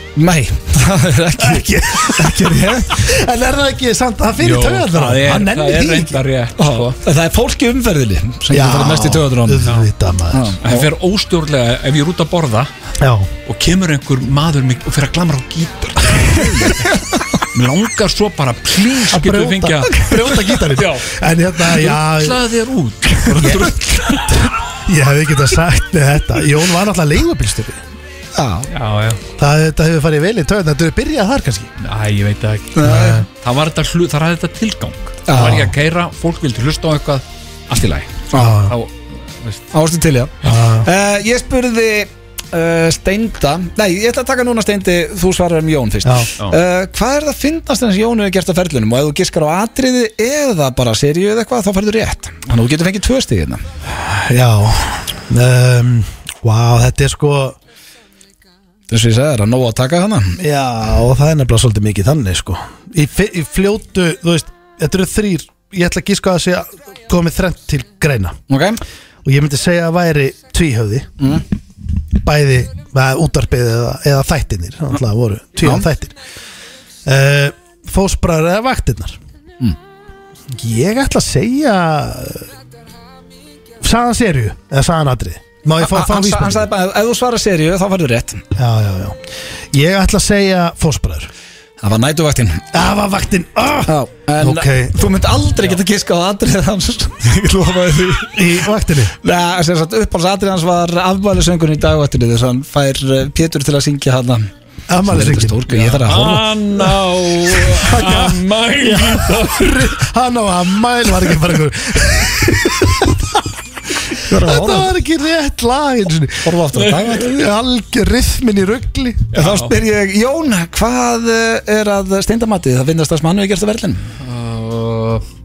Nei, það er ekki Ekki, ekki rétt En er það ekki samt, það fyrir töðanar það er, Hann það nennir er því ekki reyndar rétt Ó, sko. Það er fólk í umferðinni sem getur farið mest í töðunar á honum. auðvitað maður Það fer óstjórnlega ef ég er út að borða Já, og kemur einhver maður mig og fyrir að glamra á gítar Mér langar svo bara please að getur við fengið brjóta, að brjóta gítarinn Já. En hérna, já, Drullar þér út Bara drulla. Ég hefði getað sagt með þetta Jón var náttúrulega leigubílstjóri Já, Já, já, Það þetta hefur farið vel í töðun Þetta hefur byrjað þar kannski Æ, ég veit það ekki Það var þetta hlut, það var þetta tilgang Það var ekki að keira, fólk vildi hlusta á eitthvað Allt í lagi Já. Þá, ástu til, já Já. Eh, Ég spurði uh, Steinda Nei, ég ætla að taka núna Steindi Þú svarar um Jón fyrst Já. Já. Eh, Hvað er það að finnast eins Jón hefur gert á ferlunum og ef þú giskar á atriði eða bara seríu eða eitthvað, þá færðu rétt Þannig að þú getur fengið tvö stig hérna Já um, Vá, þetta er sko Þess að ég sagði, er að nóg að taka hana Já, og það er nefnilega svolítið mikið þannig sko Í, fi- í fljótu, þú veist Þetta eru þrýr Ég ætla að gíska að segja komið þrennt til greina Ok, Og ég myndi segja að væri tvíhöfði Mm. Bæði eða, útarpið eða, eða þættinir Þannig að voru tvíhöfð þættir uh, Fósbræður eða vaktinnar Mm. Ég ætla að segja eh, Sagan serju Eða sagan atrið Má ég fá, fá hann, sa- hann vísbæði sagði bara, ef þú svarar seríu þá færðu rétt Já, já, já Ég ætla að segja fósbræður Það var nætuvaktin Það var vaktin oh! Já, en Ok. þú mynd aldrei geta giskað á atriði hans Ég lofaði því Í vaktinni Nei, sem sagt, uppáhalds atrið hans var afmælisöngun í dagvættinu þess að hann fær eh, Pétur til að syngja hana Þetta Amali er syngin stórka, ég þarf að horfa Hann á Amæli Hann á Amali var ekki bara einhver Þetta Þetta var ekki rétt lag einu sinni. Horfa aftur á dagvættinu Algjör rithmin í ruggli Þá spyr ég, Jón, hvað eh, er að steindamatið? Það finnast það sem hann hefur gert að verðlun